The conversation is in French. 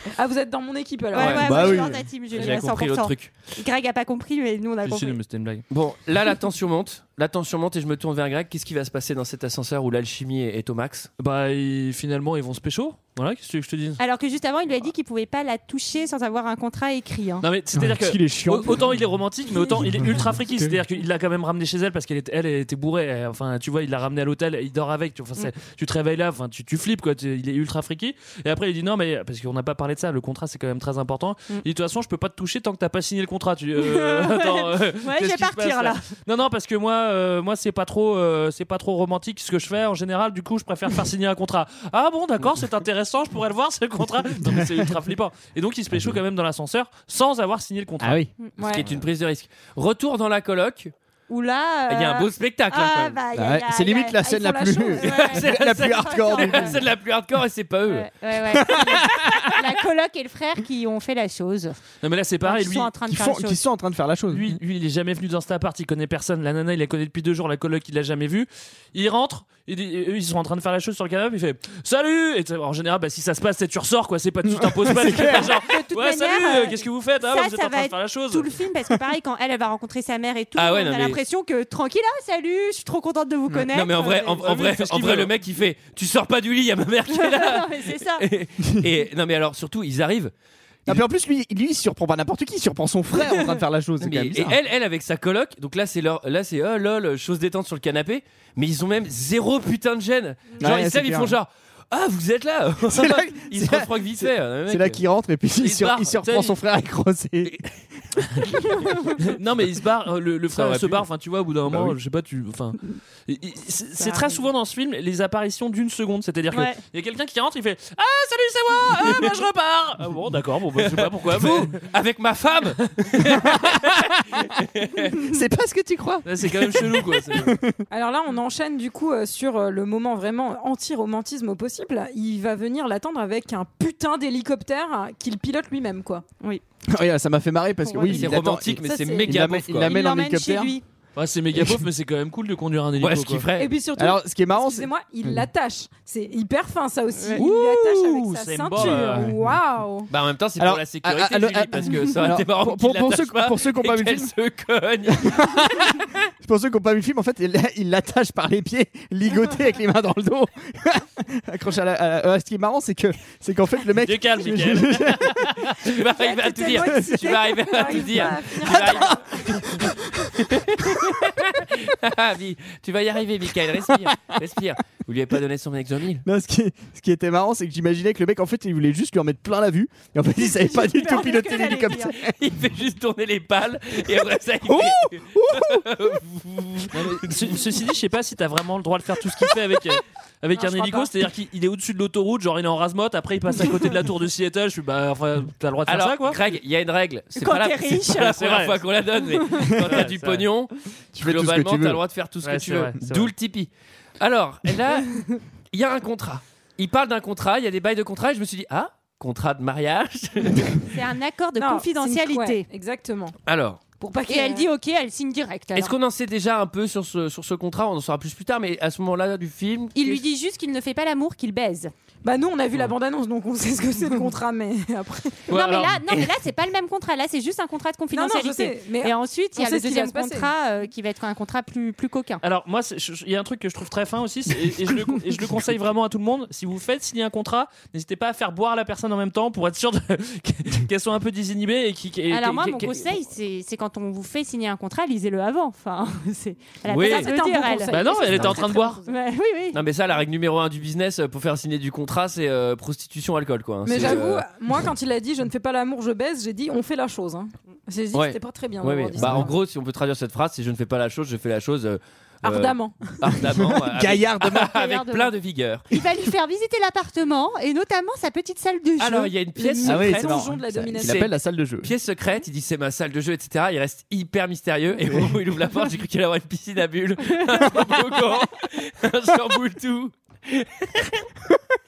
Ah, vous êtes dans mon équipe alors. Ouais, ouais, Ouais, ouais, bah je suis oui. dans ta team, Julie, j'avais à compris l'autre 100%. truc. Greg a pas compris, mais nous on a Si, si, compris. mais c'était une blague. Bon, là, la tension monte. La tension monte et je me tourne vers Greg. Qu'est-ce qui va se passer dans cet ascenseur où l'alchimie est est au max Bah ils- finalement ils vont se pécho. Voilà, qu'est-ce que tu veux que je te dise Alors que juste avant, il lui a dit qu'il pouvait pas la toucher sans avoir un contrat écrit. hein. Non mais c'est-à-dire Parce que qu'il est chiant. au- autant il est romantique, mais autant il est ultra friki. C'est-à-dire qu'il l'a quand même ramené chez elle parce qu'elle était, elle, elle était bourrée. Elle- Enfin, tu vois, il l'a ramené à l'hôtel, il dort avec. Tu, enfin, c'est- Mm. tu te réveilles là, enfin, tu, tu flippes quoi. Tu- il est ultra friki. Et après, il dit non, mais parce qu'on n'a pas parlé de ça, le contrat c'est quand même très important. Mm. Il dit de toute façon, je peux pas te toucher tant que t'as pas signé le contrat. Tu, euh, attends, Ouais, euh, qu'est-ce je vais qui se passe, partir là. Non, non, parce que moi, euh, moi c'est pas trop, euh, c'est pas trop romantique ce que je fais en général. Du coup, je préfère faire signer un contrat. Ah bon, d'accord, c'est intéressant. Je pourrais le voir ce contrat. Non, mais c'est ultra flippant. Et donc, il se pécho quand même dans l'ascenseur sans avoir signé le contrat. Ah oui. Ce qui est une prise de risque. Retour dans la coloc. Ou là. Il y a euh, un beau spectacle. hein, quand Ah même. bah, il y a- Ah ouais, il y a- C'est il y a- limite la scène la la plus. chose. La, plus hardcore du c'est de la plus hardcore et c'est pas eux. Ouais, ouais, ouais. la coloc et le frère qui ont fait la chose. Non, mais là, c'est pareil. Ils Lui, sont en train de Qui, faire font- la qui chose. sont en train de faire la chose. lui, lui, il est jamais venu dans cet appart. Il connaît personne. La nana, il la connaît depuis deux jours. La coloc, il l'a jamais vue. Il rentre. il dit- eux, ils sont en train de faire la chose sur le canapé. Il fait Salut Et tu sais, En général, bah, si ça se passe, c'est tu ressors quoi. C'est pas, tu t'imposes pas. c'est pas genre, De toute ouais, manière, salut, euh, euh, qu'est-ce que vous faites Ah, ça, Vous êtes ça en va train de être faire la chose. tout le film parce que pareil quand elle elle va rencontrer sa mère et tout Ah ouais, on non, a mais- l'impression que tranquille je suis je suis trop contente de vous connaître Non, mais en vrai, en, en Euh, Ah oui, vrai, il fait ce en qu'il vrai veut. le mec, il fait Tu sors pas du lit, il y a ma mère qui est là. Non, mais c'est ça et, et- non, mais alors, surtout, ils arrivent. Ah, puis en plus, lui, lui, il surprend pas n'importe qui, il surprend son frère en train de faire la chose. C'est quand Mais- même et bizarre. elle, elle avec sa coloc, donc là c'est leur, là c'est oh lol, chose détente sur le canapé, mais ils ont même zéro putain de gêne. Genre Ouais, ils c'est savent, ils clair. font genre Ah, vous êtes là C'est là- Il se c'est là- refroque vite fait. hein, Le mec, C'est là qu'il rentre et puis il, il se- part, il se reprend son frère avec Rosé. non mais il se barre euh, le, le Ça frère aurait se pu. barre enfin tu vois au bout d'un Bah moment oui. je sais pas tu enfin il- il- c'est c'est très arrive. souvent dans ce film les apparitions d'une seconde c'est-à-dire que Ouais. il y a quelqu'un qui rentre il fait ah salut c'est moi ah bah je repars ah, bon d'accord bon bah, je sais pas pourquoi vous avec ma femme C'est pas ce que tu crois. Là, c'est quand même chelou quoi C'est- Alors là, on enchaîne du coup euh, sur euh, le moment vraiment anti-romantisme au possible. Il va venir l'attendre avec un putain d'hélicoptère euh, qu'il pilote lui-même, quoi. Regarde, ça m'a fait marrer parce que Ah oui, Ouais, il C'est attend- romantique, mais Ça, c'est c'est- méga il la- beauf, il quoi. la- Il met dans l'emmène chez l'hélicoptère. lui. Ouais, c'est méga pauvre mais c'est quand même cool de conduire un hélico Ouais, ce qu'il quoi. Et ferait. puis surtout, Alors, ce qui est marrant, c'est excusez-moi, il Mm. l'attache. C'est hyper fin, ça aussi. Ouais. Il Ouh, l'attache avec c'est sa bon, ceinture. Waouh Bah en même temps, c'est Alors, pour la sécurité, ah, ah, le- Julie, ah, parce que ça aurait alors, été marrant pour, qu'il pour- pour l'attache ceux, pas pour ceux qui n'ont pas et vu le qu'elle film, se cogne. pour ceux qui ont pas vu le film, en fait, il il l'attache par les pieds, ligoté avec les mains dans le dos, accroché à la. à la- euh, ce qui est marrant, c'est que c'est qu'en fait le mec. Dieu calme, Mickaël. tu vas arriver à tout dire tu vas arriver à tout dire Tu vas arriver- Ah, oui, tu vas y arriver, Michael, respire, respire. Vous lui avez pas donné son exomile Non, ce, qui, ce qui était marrant, c'est que j'imaginais que le mec, en fait, il voulait juste lui en mettre plein la vue. Et en fait, il savait pas du tout piloter l'hélicoptère. Il fait juste tourner les pales et après ça, il fait- Non, mais ce- ceci dit, je sais pas si t'as vraiment le droit de faire tout ce qu'il fait avec, euh, avec Non, un je crois hélico, pas. c'est-à-dire qu'il il est au-dessus de l'autoroute, genre il est en rase-motte, après il passe à côté de la tour de Seattle, je suis bah enfin, t'as le droit de faire Alors, ça quoi Greg, il y a une règle. C'est Quand pas la, t'es c'est riche. pas la C'est première vrai. fois qu'on la donne, mais quand t'as vrai, du c'est vrai. pognon, fais tout ce que globalement, tu veux. t'as le droit de faire tout ce Ouais, que tu c'est veux. vrai, c'est D'où vrai. le Tipeee. Alors, là, il y a un contrat. Il parle d'un contrat, il y a des bails de contrat, et je me suis dit, ah, contrat de mariage C'est un accord de Non, c'est confidentialité. une- ouais, exactement. Alors, Pour pas qu'il Et elle dit ok, elle signe direct. alors. est-ce qu'on en sait déjà un peu sur ce, sur ce contrat On en saura plus plus tard, mais à ce moment-là du film... Il lui qu'est-ce- dit juste qu'il ne fait pas l'amour, qu'il baise. Bah nous, on a vu la bande-annonce, donc on sait ce que c'est le contrat, mais après. Ouais, non, mais alors- là, non, mais là, c'est pas le même contrat. Là, c'est juste un contrat de Non, non, je confidentialité. sais. Mais Et ensuite, il y On a sait le ce qui va deuxième se passer. contrat euh, qui va être un contrat plus, plus coquin. Alors moi, c'est- je- je- il y a un truc que je trouve très fin aussi, c'est- et, et je le, con- et je le conseille vraiment à tout le monde. Si vous faites signer un contrat, n'hésitez pas à faire boire la personne en même temps pour être sûr de- qu'elle soit un peu désinhibée et qui. qui- Alors qui- moi, qui- mon qui- conseil, c'est c'est quand on vous fait signer un contrat, lisez-le avant. Enfin, c'est elle a Oui. pas Ça, besoin de c'est le un dire, bon elle. conseil. Bah non, Ça, elle c'est était en un train de très, boire. très bon conseil. Ouais, oui, oui. Non mais ça, la règle numéro un du business euh, pour faire signer du contrat, c'est euh, prostitution alcool quoi. Mais C'est, j'avoue, euh, moi quand il a dit je ne fais pas l'amour, je baise, j'ai dit on fait la chose. hein. J'ai dit Ouais. c'était pas très bien. ouais, d'avoir ouais. dit Bah, ça. en gros, si on peut traduire cette phrase, c'est je ne fais pas la chose, je fais la chose euh, euh, ardemment. ardemment, avec- Gaillardement. avec plein de vigueur. Il va lui faire visiter l'appartement et notamment sa petite salle de jeu. Alors il y a une pièce Ah secrète. oui, c'est marrant. donjon de la Ça, Il domination. appelle la salle de jeu. Pièce secrète, il dit c'est ma salle de jeu, etc. Il reste hyper mystérieux et au moment où il ouvre la porte, j'ai cru qu'il allait avoir une piscine à bulles, un toboggan, un chamboule tout.